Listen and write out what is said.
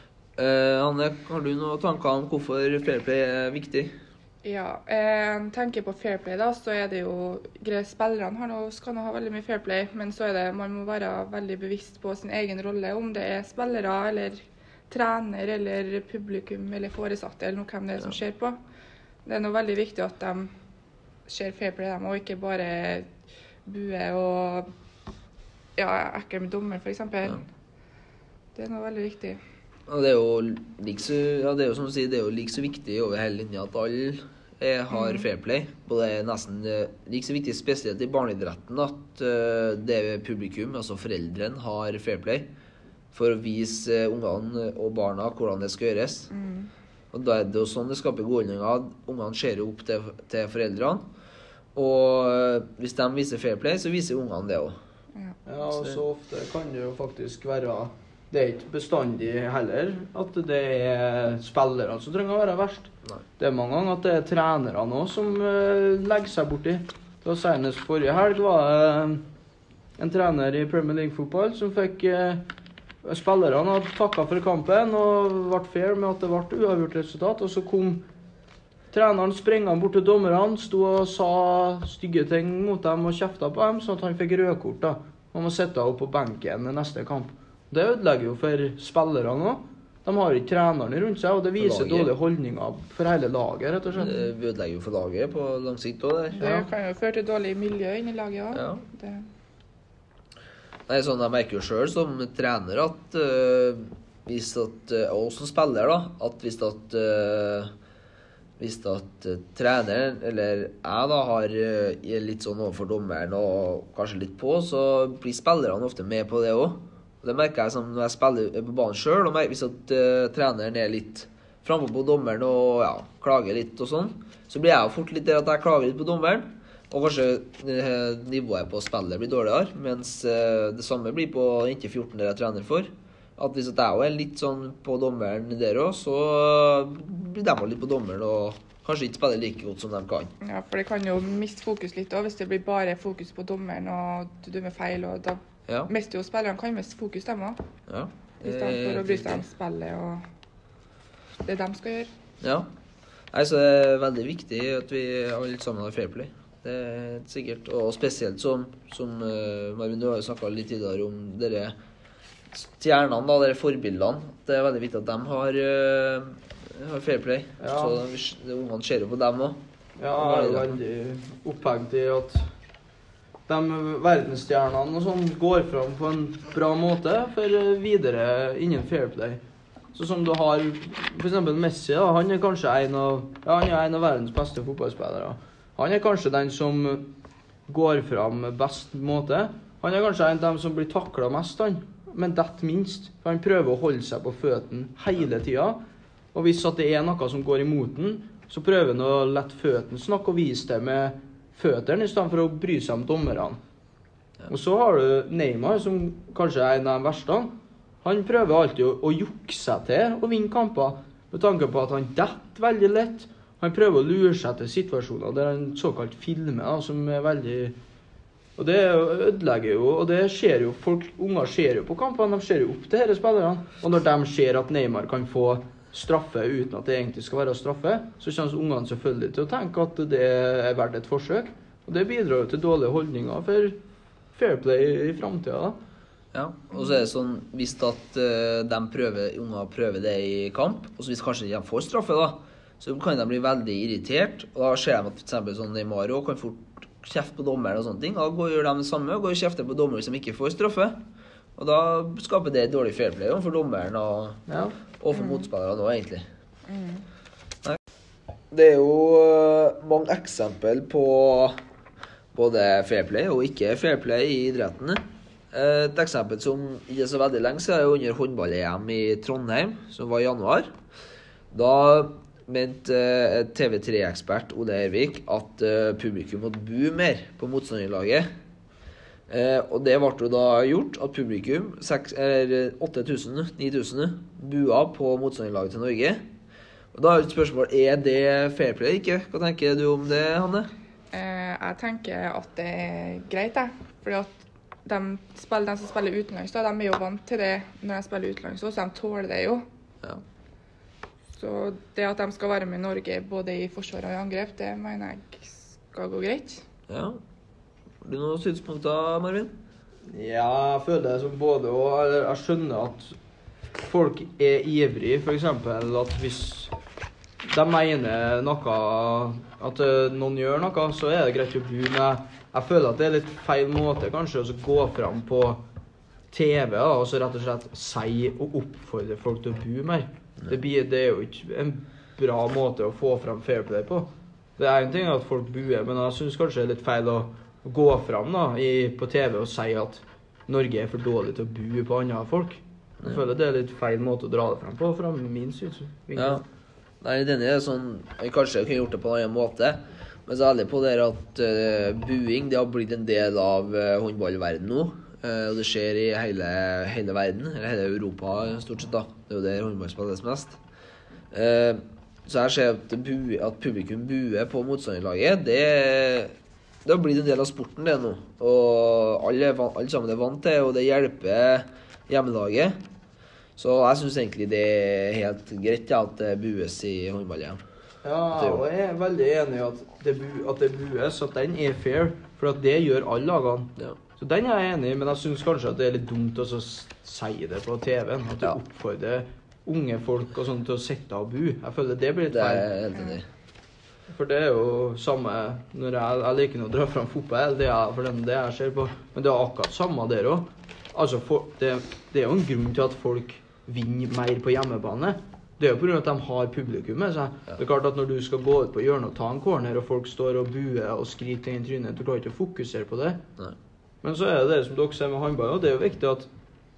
Eh, Anne, har du noen tanker om hvorfor fair play er viktig? Ja, eh, tenker på fair play, da, så er det jo greit. Spillerne har nå- skal nå ha veldig mye fair play, men så er det man må være veldig bevisst på sin egen rolle. Om det er spillere eller trener eller publikum eller foresatte eller noe hvem det er som ser på. Det er nå veldig viktig at de ser fair play, dem, og ikke bare bue og ja, ekkel med dommer, f.eks. Ja. Det er noe veldig viktig. Og det er jo like så, ja, det er jo som du sier, det er jo like så viktig over hele linja at alle eh, har fair play. Og det er nesten eh, like så viktig, spesielt i barneidretten, at eh, det publikum, altså foreldrene, har fair play. For å vise ungene og barna hvordan det skal gjøres. Og da er det jo sånn det skaper gode holdninger. Ungene ser jo opp til, til foreldrene. Og hvis de viser fair play, så viser ungene det òg. Ja, og så ofte kan det jo faktisk være Det er ikke bestandig heller at det er spillerne som trenger å være verst. Nei. Det er mange ganger at det er trenerne òg som uh, legger seg borti. Det var Senest forrige helg var det en trener i Premier League-fotball som fikk uh, Spillerne hadde takka for kampen og ble fair med at det ble uavgjort resultat. Og så kom treneren springende bort til dommerne, sto og sa stygge ting mot dem og kjefta på dem, sånn at han fikk rødkort. da. Han må sitte opp på benken neste kamp. Det ødelegger jo for spillerne òg. De har ikke trenerne rundt seg, og det viser dårlige holdninger for hele laget, rett og slett. Det ødelegger jo for laget på lang sikt òg. Det Ja. kan jo føre til dårlig miljø inni laget òg. Ja. Det... Nei, sånn Jeg merker jo sjøl som trener at øh, hvis at øh, Og som spiller, da. At hvis at øh, Hvis at øh, treneren, eller jeg, da, har øh, er litt sånn overfor dommeren og kanskje litt på, så blir spillerne ofte med på det òg. Det merker jeg som når jeg spiller er på banen sjøl. Hvis at uh, treneren er litt frampå på dommeren og ja, klager litt og sånn, så blir jeg jo fort litt der at jeg klager litt på dommeren. Og kanskje uh, nivået på spillet blir dårligere, mens uh, det samme blir på inntil 14 der jeg trener for. At hvis at jeg er litt sånn på dommeren der òg, så blir de litt på dommeren og kanskje ikke spiller like godt som de kan. Ja, for det kan jo miste fokus litt òg, hvis det blir bare fokus på dommeren og du dømmer feil. og Da Ja. mister jo spillerne kan miste fokus, dem òg. ja. I stedet for å bry seg om Eh, spillet og det de skal gjøre. Ja. Nei, så det er veldig viktig at vi alle sammen har fair play. Det er sikkert. Og spesielt som, som uh, Marvin, du har jo snakka litt tidligere om dere stjernene, da, dere forbildene. Det er veldig viktig at de har, uh, har fair play. Ja. Så ungene ser jo på dem òg. Ja, jeg er veldig opphengt i at de verdensstjernene og sånn går fram på en bra måte for videre innen fair play. Så som du har f.eks. Messi, da, han er kanskje en av, ja, han er en av verdens beste fotballspillere. Han er kanskje den som går fram best måte. Han er kanskje en av dem som blir takla mest, han. Men detter minst. For han prøver å holde seg på føttene hele tida. Og hvis det er noe som går imot den, så prøver han å la føttene snakke og vise det med føttene, i stedet for å bry seg om dommerne. Og så har du Neymar, som kanskje er en av de verste. Han prøver alltid å, å jukse seg til å vinne kamper, med tanke på at han detter veldig lett. Han prøver å lure seg til situasjoner der han såkalt filmer, da, som er veldig Og det er ødelegger jo, og det skjer jo folk, Unger ser jo på kampene, de ser jo opp til disse spillerne. Og når de ser at Neymar kan få straffe uten at det egentlig skal være straffe, så kommer ungene selvfølgelig til å tenke at det er verdt et forsøk. Og det bidrar jo til dårlige holdninger for fair play i framtida, da. Ja, og så er det sånn hvis at eh, de prøver, unger prøver det i kamp, og så hvis kanskje de får straffe, da, så kan de bli veldig irritert. Og da ser de at f.eks. sånn Neymar også kan fort kjefte på dommeren og sånne ting. Da går, gjør de det samme og går og kjefter på dommeren hvis de ikke får straffe. Og da skaper det dårlig fairplay for dommeren og, Ja. og for motspillerne òg, egentlig. Nei. Det er jo eh, mange eksempel på både fairplay og ikke fairplay i idretten. Eh, Et eksempel som ikke er så veldig lenge siden, er under håndball-EM i Trondheim, som var i januar. Da mente eh, TV3-ekspert Ole Ervik at publikum måtte bu mer på motstanderlaget. Eh, og det ble jo da gjort at publikum, 8000-9000, bua på motstanderlaget til Norge. Og da er et spørsmål er det fair play ikke. Hva tenker du om det, Hanne? Eh, jeg tenker at det er greit, jeg. Fordi at de, spiller, de som spiller utenlands, da, de er jo vant til det når de spiller utenlands, så de tåler det jo. Ja. Så det at de skal være med i Norge både i forsvar og i angrep, det mener jeg skal gå greit. Ja. Har du noen synspunkter, Marvin? Ja, jeg føler det som både og. Eller jeg skjønner at folk er ivrig, f.eks. at hvis de mener noe At eh, noen gjør noe, så er det greit å bu. Men jeg, jeg føler at det er litt feil måte kanskje å gå fram på TV da, og så rett og slett si og oppfordre folk til å bu mer. Det, blir, det er jo ikke en bra måte å få fram fair play på. Det er en ting at folk buer, men jeg syns kanskje det er litt feil å gå fram da, i, på TV og si at Norge er for dårlig til å bue på andre folk. Jeg føler det er litt feil måte å dra det frem på, fra min synsvinkel. Ja. Nei, denne er sånn jeg kanskje kunne gjort det på en annen måte. Men så er jeg ærlig på det at uh, buing det har blitt en del av uh, håndballverden nå. Eh, og det skjer i hele, hele verden, eller hele Europa stort sett. da. Det er jo der håndball spilles mest. Uh, så jeg ser at, at publikum buer på motstanderlaget. Det, det har blitt en del av sporten, det nå. Og alle, alle sammen er vant til og det hjelper hjemmelaget. Så jeg syns egentlig det er helt greit ja, at det bues i håndball-EM. Ja, jeg er veldig enig i at det, at det bues, at den er fair. For at det gjør alle lagene. Ja. Så den er jeg enig i, men jeg syns kanskje at det er litt dumt å si det på TV-en. At du Ja. oppfordrer unge folk og sånn til å sitte og bu. Jeg føler det blir litt feil. Det er helt enig. For det er jo samme når jeg, jeg liker å dra fram fotball, det er, for det er det jeg ser på. Men det er akkurat samme der òg. Altså, for, det, det er jo en grunn til at folk vinner mer på hjemmebane. Det er jo pga. at de har publikum med seg. Det er klart at Når du skal gå ut på hjørnet og ta en corner, og folk står og buer og skriker inn i trynet, du klarer ikke å fokusere på det. Nei. Men så er det det som dere ser med håndball, og det er jo viktig at